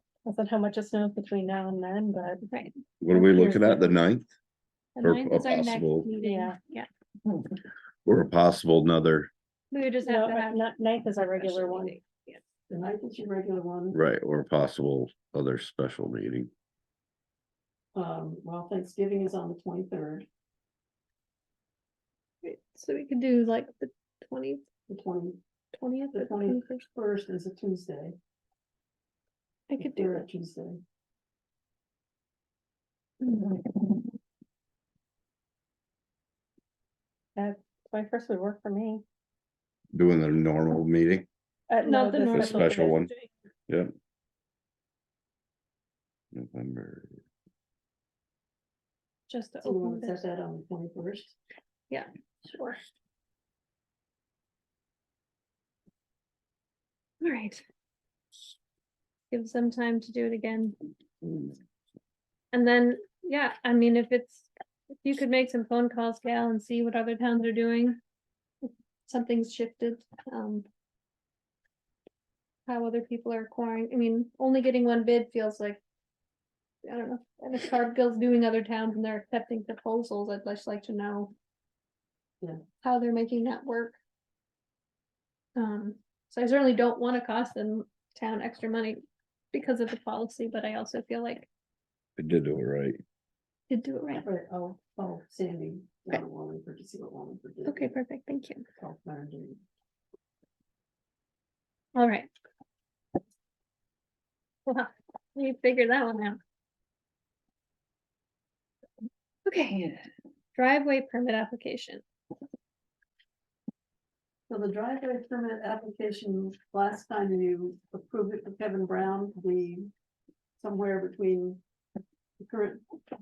I said how much it snows between now and then, but Right. What are we Mm-hmm. looking at? The ninth The Or ninth is our next possible- meeting. Yeah. Yeah, or a possible another, we would just no, have to have. uh, ni- ninth is our a special regular one. meeting. Yeah. The night is your regular one, right, or a possible other special meeting? um, well, Thanksgiving is on the twenty-third, Right, So we could do like the twenty, the twenty-first twentieth The or 20th. twenty-first. is a Tuesday. I could do Third it. Tuesday, Mm-hmm. That twenty-first Uh, would work for me. Doing the normal meeting? Uh, Not no, the the normal. The special one. Thursday. Yep. November, Just to so we want open to this. set that on the twenty-first, Sure. All right. Give them time to do it again. Mm. And then, yeah, I mean, if it's, if you could make some phone calls, Gal, and see what other towns are doing. if Something's shifted, um. How other people are acquiring, I mean, only getting one bid feels like. I don't know, and if Cargill's doing other towns and they're accepting proposals, I'd just like to know. Yeah. How they're making that work. Um, so I certainly don't wanna cost them town extra money because of the policy, but I also feel like I did do it right. did do it right. right, oh, oh, Sandy, Okay. down at Wallingford, to see what Wallingford did. Okay, perfect, thank you. Oh, Mary Jane. All right. Well, we figured that one out. Okay, driveway permit application. So the driveway permit application, last time you approved it for Kevin Brown, the somewhere between the current